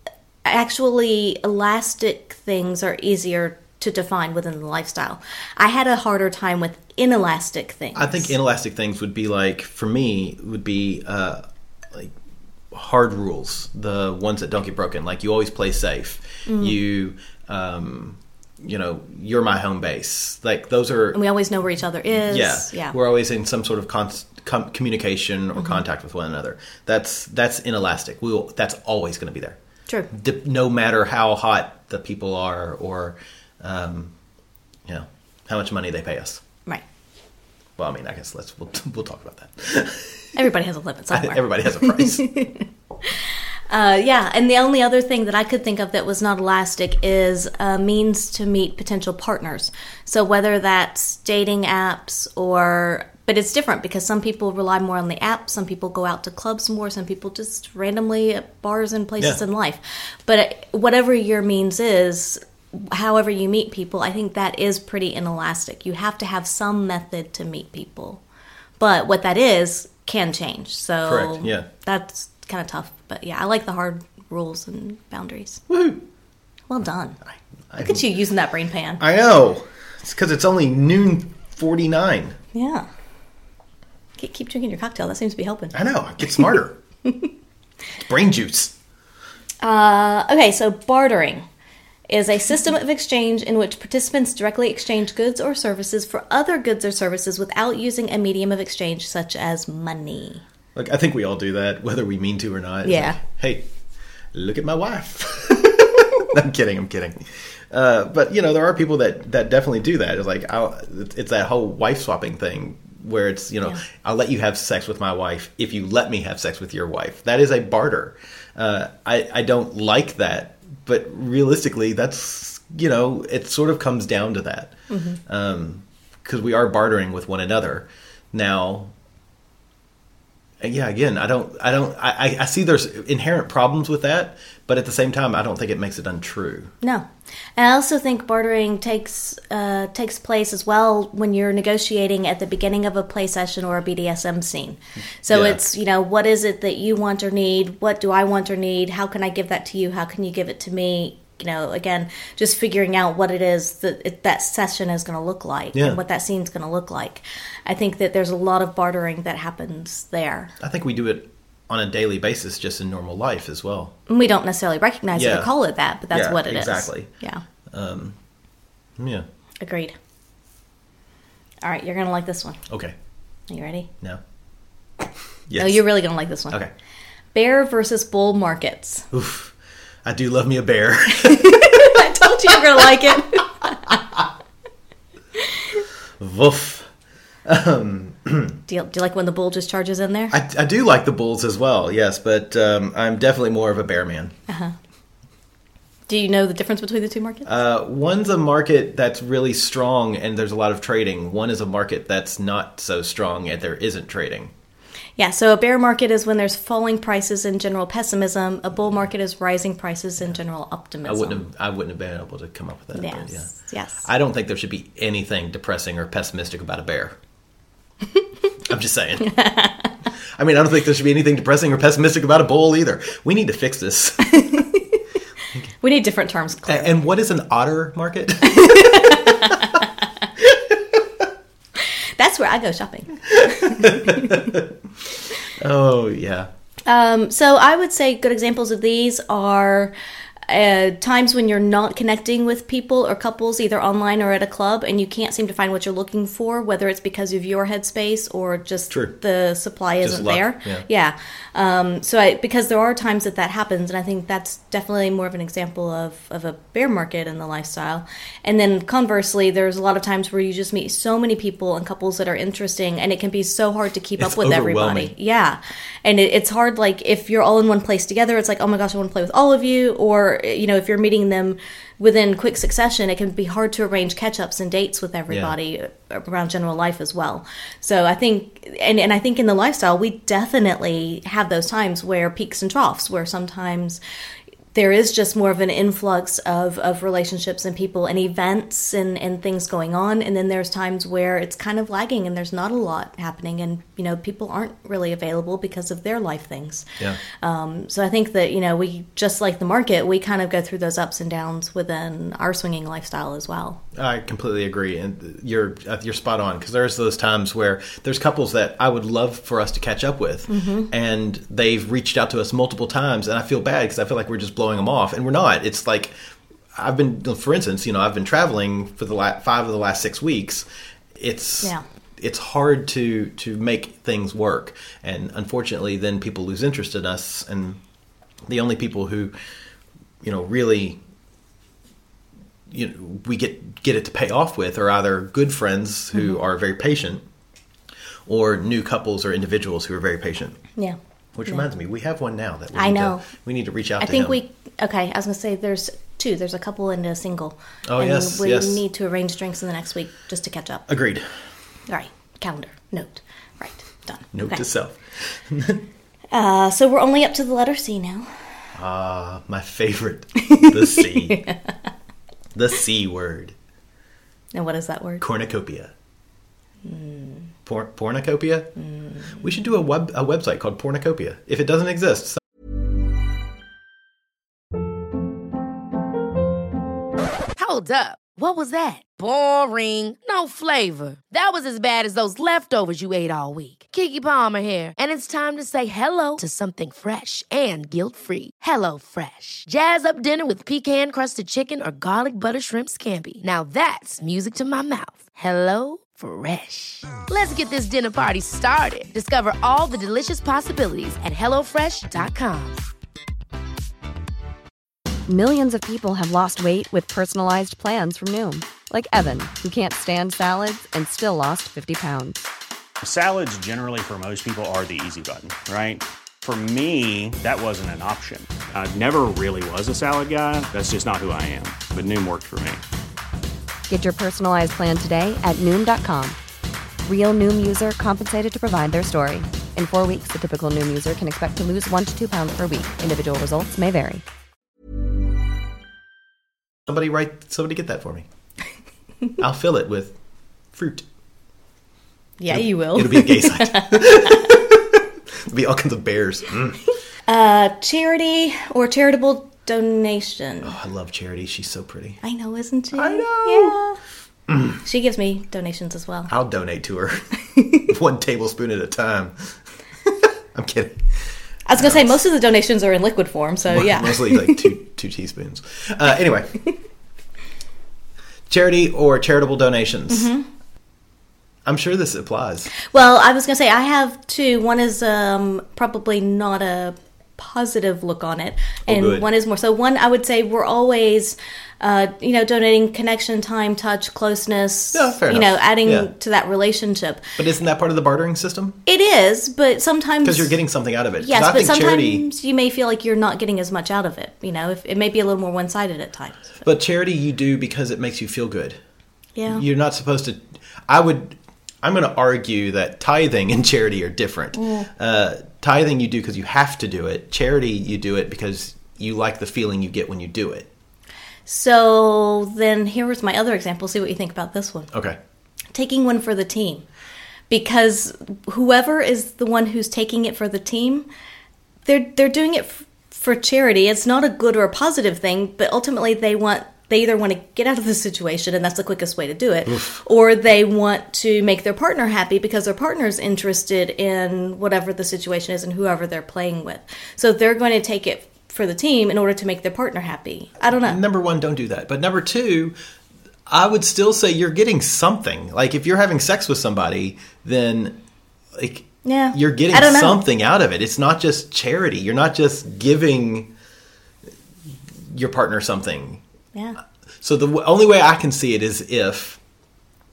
actually elastic things are easier to define within the lifestyle i had a harder time with inelastic things I think inelastic things would be like for me would be uh, like hard rules, the ones that don't get broken. Like you always play safe. You, um, you know, you're my home base. Like those are and we always know where each other is yeah, yeah Mm-hmm. We're always in some sort of con- com- communication or contact with one another. That's that's inelastic. We will, that's always going to be there. true Dip, no matter how hot the people are, or um, you know, how much money they pay us. right Well, I mean, I guess let's we'll, we'll talk about that. everybody has a limit somewhere Everybody has a price. Uh, yeah, and the only other thing that I could think of that was not elastic is uh, means to meet potential partners. So whether that's dating apps or, but it's different because some people rely more on the app, some people go out to clubs more, some people just randomly at bars and places Yeah. in life. But uh, whatever your means is, however you meet people, I think that is pretty inelastic. You have to have some method to meet people, but what that is can change. So Correct, yeah. that's kind of tough, but yeah, I like the hard rules and boundaries. Well done. Look at you using that brain pan. I know. It's because it's only noon forty nine. yeah. Keep, keep drinking your cocktail. That seems to be helping. I know. I get smarter. It's brain juice. Uh, okay, so bartering is a system of exchange in which participants directly exchange goods or services for other goods or services without using a medium of exchange such as money. Like I think we all do that, whether we mean to or not. It's Yeah. like, hey, look at my wife. I'm kidding. I'm kidding. Uh, but you know, there are people that that definitely do that. It's like I'll, it's it's that whole wife swapping thing where it's you know I'll let you have sex with my wife if you let me have sex with your wife. That is a barter. Uh, I I don't like that, but realistically, that's you know it sort of comes down to that because we are bartering with one another now. And yeah again i don't i don't I, I- I see there's inherent problems with that but at the same time i don't think it makes it untrue No, and I also think bartering takes uh, takes place as well when you're negotiating at the beginning of a play session or a BDSM scene. So Yeah. it's you know what is it that you want or need? What do I want or need? How can I give that to you? How can you give it to me? You know, again, just figuring out what it is that it, that session is going to look like Yeah. and what that scene's going to look like. I think that there's a lot of bartering that happens there. i think we do it on a daily basis just in normal life as well And we don't necessarily recognize it or Yeah. call it that, but that's Yeah, what it is. exactly. Yeah. yeah Agreed. All right, you're going to like this one. okay Are you ready? no yes No, you're really going to like this one. okay Bear versus bull markets. oof i do love me a bear I told you you were going to like it. woof Do you, do you like when the bull just charges in there? I, I do like the bulls as well yes but um, i'm definitely more of a bear man Do you know the difference between the two markets? Uh, one's a market that's really strong and there's a lot of trading one is a market that's not so strong and there isn't trading yeah, so a bear market is when there's falling prices and general pessimism. A bull market is rising prices and general I optimism. wouldn't have. I wouldn't have been able to come up with that. but Yes. yeah. Yes. I don't think there should be anything depressing or pessimistic about a bear. I'm just saying. I mean, I don't think there should be anything depressing or pessimistic about a bull either. We need to fix this. A- we need different terms. Claire. and what is an otter market? That's where I go shopping. oh yeah. Oh, Um, so I would say good examples of these are uh, times when you're not connecting with people or couples either online or at a club and you can't seem to find what you're looking for whether it's because of your headspace or just True. the supply Just isn't luck, there yeah, Um, so I, because there are times that that happens and i think that's definitely more of an example of, of a bear market in the lifestyle and then conversely there's a lot of times where you just meet so many people and couples that are interesting and it can be so hard to keep It's up with everybody overwhelming. yeah. And it, it's hard, like, if you're all in one place together, it's like, oh my gosh, I want to play with all of you. Or, you know, if you're meeting them within quick succession, it can be hard to arrange catch ups and dates with everybody around general life as well. So I think, and, and I think in the lifestyle, we definitely have those times where peaks and troughs, where sometimes there is just more of an influx of, of relationships and people and events and, and things going on and then there's times where it's kind of lagging and there's not a lot happening and you know people aren't really available because of their life things Um, Yeah. so i think that you know we just like the market we kind of go through those ups and downs within our swinging lifestyle as well I completely agree, and you're uh, you're spot on because there's those times where there's couples that I would love for us to catch up with, and they've reached out to us multiple times, and I feel bad because I feel like we're just blowing them off, and we're not. It's like I've been, for instance, you know, I've been traveling for the la- five of the last six weeks. It's Yeah. it's hard to to make things work, and unfortunately, then people lose interest in us, and the only people who you know really you know, we get get it to pay off with are either good friends who Mm-hmm. are very patient or new couples or individuals who are very patient. yeah Which reminds me, we have one now that we I need know. To, we need to reach out. i to think him. we okay i was gonna say there's two there's a couple and a single Oh, and yes, we yes. need to arrange drinks in the next week just to catch up agreed. all right calendar note right done Note Okay. to self. Uh, so we're only up to the letter C now. Uh, my favorite, the C, the C word, And what is that word? cornucopia. Hmm. Por- pornucopia. We should do a web a website called Pornucopia. If it doesn't exist, Hold up. What was that? Boring. No flavor. That was as bad as those leftovers you ate all week. Kiki Palmer here, and it's time to say hello to something fresh and guilt-free. Hello Fresh. Jazz up dinner with pecan-crusted chicken or garlic butter shrimp scampi. Now that's music to my mouth. Hello Fresh. Let's get this dinner party started. Discover all the delicious possibilities at hellofresh.com. Millions of people have lost weight with personalized plans from Noom, like Evan, who can't stand salads and still lost 50 pounds. Salads, generally, for most people, are the easy button, right? For me, that wasn't an option. I never really was a salad guy. That's just not who I am. But Noom worked for me. Get your personalized plan today at Noom.com. Real Noom user compensated to provide their story. In four weeks, the typical Noom user can expect to lose one to two pounds per week. Individual results may vary. Somebody write. Somebody get that for me. I'll fill it with fruit. Yeah, you It'll be a gay site. It'll be all kinds of bears. Mm. Uh, charity or charitable donation. Oh, I love Charity. She's so pretty. I know, isn't she? I know. Yeah. she gives me donations as well. I'll donate to her one tablespoon at a time. I'm kidding. I was gonna say most of the donations are in liquid form, so Oh, yeah. Mostly like two two teaspoons. Uh, anyway, charity or charitable donations. Mm-hmm. I'm sure this applies. Well, I was gonna say I have two. One is um, probably not a positive look on it, and Oh, good. one is more. So one, I would say we're always. Uh, you know, donating connection, time, touch, closeness. Yeah, fair you enough. know, adding Yeah. to that relationship. But isn't that part of the bartering system? It is, but sometimes Because you're getting something out of it. 'Cause Yes, I but think sometimes charity you may feel like you're not getting as much out of it. You know, if, it may be a little more one sided at times. But charity you do because it makes you feel good. Yeah. You're not supposed to. I would. I'm going to argue that tithing and charity are different. Uh, tithing you do because you have to do it. Charity you do it because you like the feeling you get when you do it. so then here was my other example. See what you think about this one. Okay. Taking one for the team. Because whoever is the one who's taking it for the team, they're they're doing it f- for charity. It's not a good or a positive thing, but ultimately they want they either want to get out of the situation and that's the quickest way to do it, or they want to make their partner happy because their partner's interested in whatever the situation is and whoever they're playing with. So they're going to take it for the team in order to make their partner happy. I don't know. Number one, don't do that. But number two, I would still say you're getting something. Like if you're having sex with somebody, then like Yeah. you're getting I don't know. something out of it. It's not just charity. You're not just giving your partner something. Yeah. So the w- only way I can see it is if,